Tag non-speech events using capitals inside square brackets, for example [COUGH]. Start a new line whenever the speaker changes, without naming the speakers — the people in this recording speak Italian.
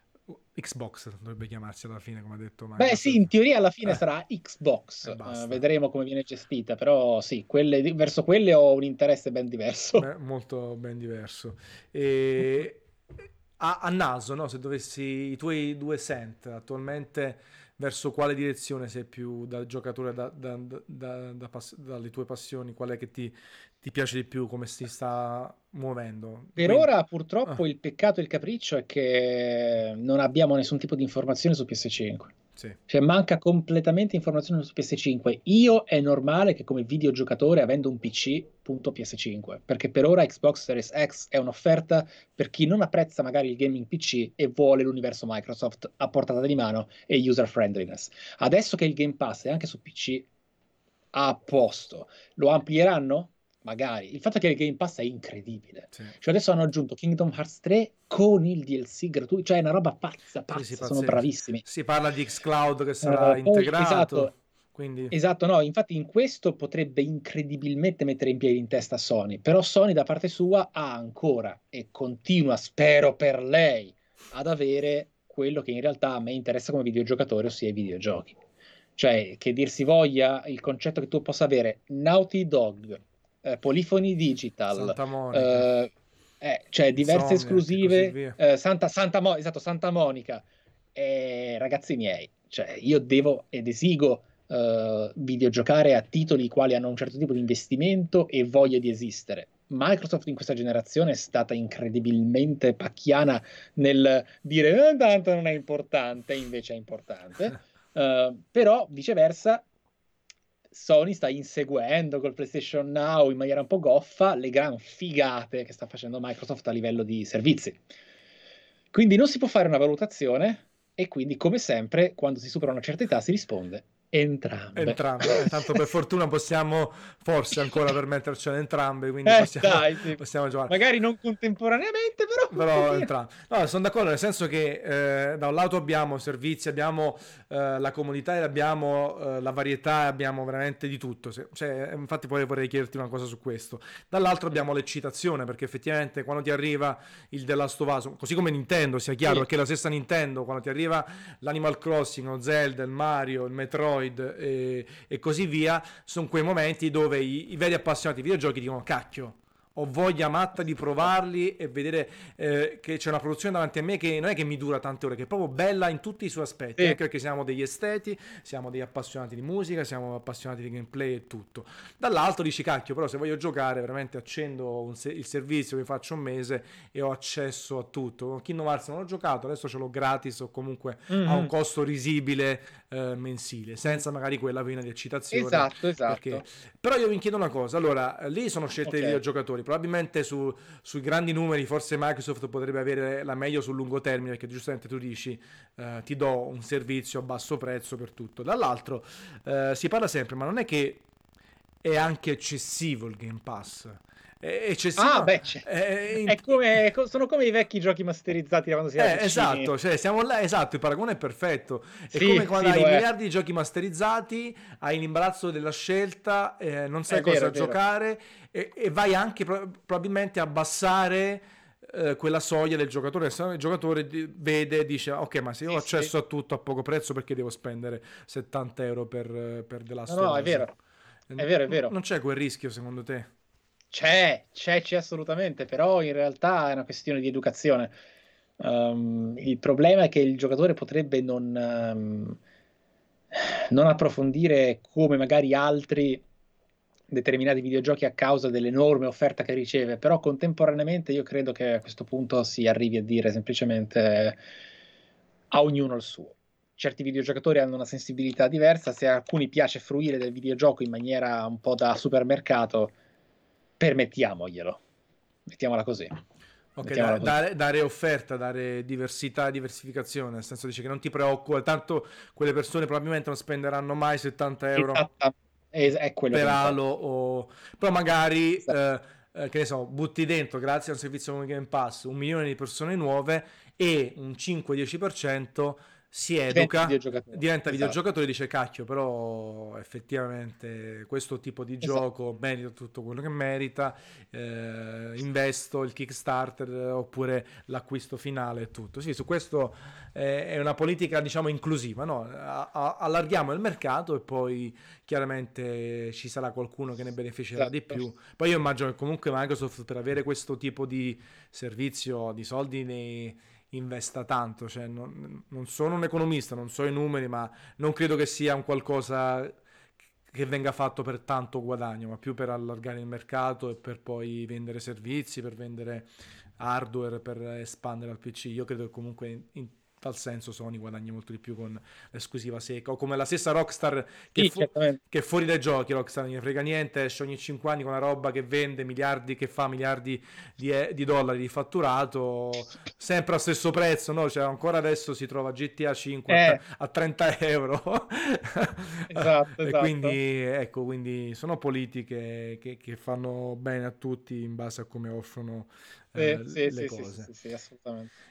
Xbox dovrebbe chiamarsi alla fine, come ha detto
Mario. Beh, sì, in teoria alla fine eh. sarà Xbox. Uh, vedremo come viene gestita, però sì, quelle, verso quelle ho un interesse ben diverso.
Beh, molto ben diverso. E [LAUGHS] a, a, naso, no? se dovessi i tuoi due cent attualmente verso quale direzione sei più da giocatore da, da, da, dalle tue passioni qual è che ti, ti piace di più come si sta muovendo?
Per Quindi... ora purtroppo ah. il peccato e il capriccio è che non abbiamo nessun tipo di informazione su PS5. Sì. Cioè manca completamente informazione su PS5. Io è normale che come videogiocatore, avendo un PC, punto PS5, perché per ora Xbox Series X è un'offerta per chi non apprezza magari il gaming PC e vuole l'universo Microsoft a portata di mano e user friendliness. Adesso che il Game Pass è anche su PC, a posto. Lo amplieranno? Magari. Il fatto è che il Game Pass è incredibile. Sì. Cioè adesso hanno aggiunto Kingdom Hearts 3 con il DLC gratuito, cioè è una roba pazza, pazza, sì, sì, sono bravissimi.
Si parla di xCloud che sarà uh, integrato. Esatto. Quindi...
Esatto, no, infatti in questo potrebbe incredibilmente mettere in piedi in testa Sony, però Sony da parte sua ha ancora e continua, spero per lei, ad avere quello che in realtà a me interessa come videogiocatore, ossia i videogiochi. Cioè, che dir si voglia, il concetto che tu possa avere Naughty Dog, eh, Polifoni Digital,
Santa Monica. Eh,
Eh, cioè, diverse Insomnia, esclusive. Eh, Santa, Santa, Mo- esatto, Santa Monica. Eh, ragazzi miei, cioè, io devo ed esigo videogiocare a titoli i quali hanno un certo tipo di investimento e voglia di esistere. Microsoft in questa generazione è stata incredibilmente pacchiana nel dire eh, tanto non è importante, invece è importante. Uh, [LAUGHS] però viceversa Sony sta inseguendo col PlayStation Now in maniera un po' goffa le gran figate che sta facendo Microsoft a livello di servizi. Quindi non si può fare una valutazione e quindi come sempre quando si supera una certa età si risponde Entrambe.
Entrambe. [LAUGHS] Tanto per fortuna possiamo forse ancora permettercene entrambe, quindi eh, possiamo, dai, sì. possiamo, giocare.
Magari non contemporaneamente, però.
Però [LAUGHS] entrambe. No, sono d'accordo, nel senso che eh, da un lato abbiamo servizi, abbiamo eh, la comunità e abbiamo eh, la varietà, abbiamo veramente di tutto. Cioè, infatti poi vorrei chiederti una cosa su questo. Dall'altro abbiamo l'eccitazione, perché effettivamente quando ti arriva il The Last of Us, così come Nintendo, sia chiaro, sì. perché la stessa Nintendo, quando ti arriva l'Animal Crossing, o Zelda, il Mario, il Metroid, Metroid e, e così via, sono quei momenti dove i, i veri appassionati di videogiochi dicono cacchio, ho voglia matta di provarli e vedere eh, che c'è una produzione davanti a me che non è che mi dura tante ore, che è proprio bella in tutti i suoi aspetti, sì. anche perché siamo degli esteti, siamo degli appassionati di musica, siamo appassionati di gameplay e tutto. Dall'altro dici cacchio, però se voglio giocare veramente accendo se- il servizio che faccio un mese e ho accesso a tutto. Con Kingdom Hearts non ho giocato, adesso ce l'ho gratis o comunque mm-hmm. a un costo risibile eh, mensile, senza magari quella vena di eccitazione.
Esatto, esatto. Perché...
Però io vi chiedo una cosa, allora lì sono scelte okay. dei videogiocatori probabilmente su, sui grandi numeri forse Microsoft potrebbe avere la meglio sul lungo termine perché giustamente tu dici eh, ti do un servizio a basso prezzo per tutto dall'altro eh, si parla sempre ma non è che è anche eccessivo il Game Pass è eccessivo.
Ah, beh, è, in... come, sono come i vecchi giochi masterizzati quando si
eh, Esatto, cioè siamo là, esatto, il paragone è perfetto. È sì, come quando sì, hai miliardi di giochi masterizzati, hai l'imbarazzo della scelta, eh, non sai è cosa vero, giocare e, e, vai anche pro- probabilmente a abbassare eh, quella soglia del giocatore. Se il giocatore vede e dice: Ok, ma se io ho accesso a tutto a poco prezzo, perché devo spendere 70 euro per, per The Last
no, no, è vero. È vero, è vero.
Non c'è quel rischio secondo te?
C'è, c'è, c'è assolutamente, però in realtà è una questione di educazione. Um, il problema è che il giocatore potrebbe non, um, non approfondire come magari altri determinati videogiochi a causa dell'enorme offerta che riceve, però contemporaneamente io credo che a questo punto si arrivi a dire semplicemente a ognuno il suo. Certi videogiocatori hanno una sensibilità diversa, se a alcuni piace fruire del videogioco in maniera un po' da supermercato, permettiamoglielo. Mettiamola così.
Ok, da, dare, dare, offerta, dare diversità, diversificazione, nel senso dice che non ti preoccupa, tanto quelle persone probabilmente non spenderanno mai 70 euro
è, è per
Halo, o... però magari, esatto. eh, eh, che ne so, butti dentro, grazie a un servizio come Game Pass, un milione di persone nuove e un 5-10% si educa, videogiocatore. diventa esatto. videogiocatore e dice cacchio, però effettivamente questo tipo di esatto. gioco merita tutto quello che merita, eh, investo il Kickstarter oppure l'acquisto finale e tutto. Sì, su questo eh, è una politica diciamo inclusiva, no? a- a- allarghiamo il mercato e poi chiaramente ci sarà qualcuno che ne beneficerà esatto. di più. Poi io immagino che comunque Microsoft per avere questo tipo di servizio, di soldi nei investa tanto. Cioè, non, non, sono un economista, non so i numeri, ma non credo che sia un qualcosa che venga fatto per tanto guadagno, ma più per allargare il mercato e per poi vendere servizi, per vendere hardware, per espandere al PC. Io credo che comunque in, tal senso Sony guadagna molto di più con l'esclusiva secca o come la stessa Rockstar che, sì, fu- che fuori dai giochi Rockstar non gli frega niente esce ogni 5 anni con una roba che vende miliardi che fa miliardi di, e- di dollari di fatturato sempre allo stesso prezzo no? cioè ancora adesso si trova GTA 5 eh. a 30 euro [LAUGHS]
esatto, [LAUGHS] esatto.
quindi ecco quindi sono politiche che, che fanno bene a tutti in base a come offrono eh, sì, le
sì,
cose
sì, sì, assolutamente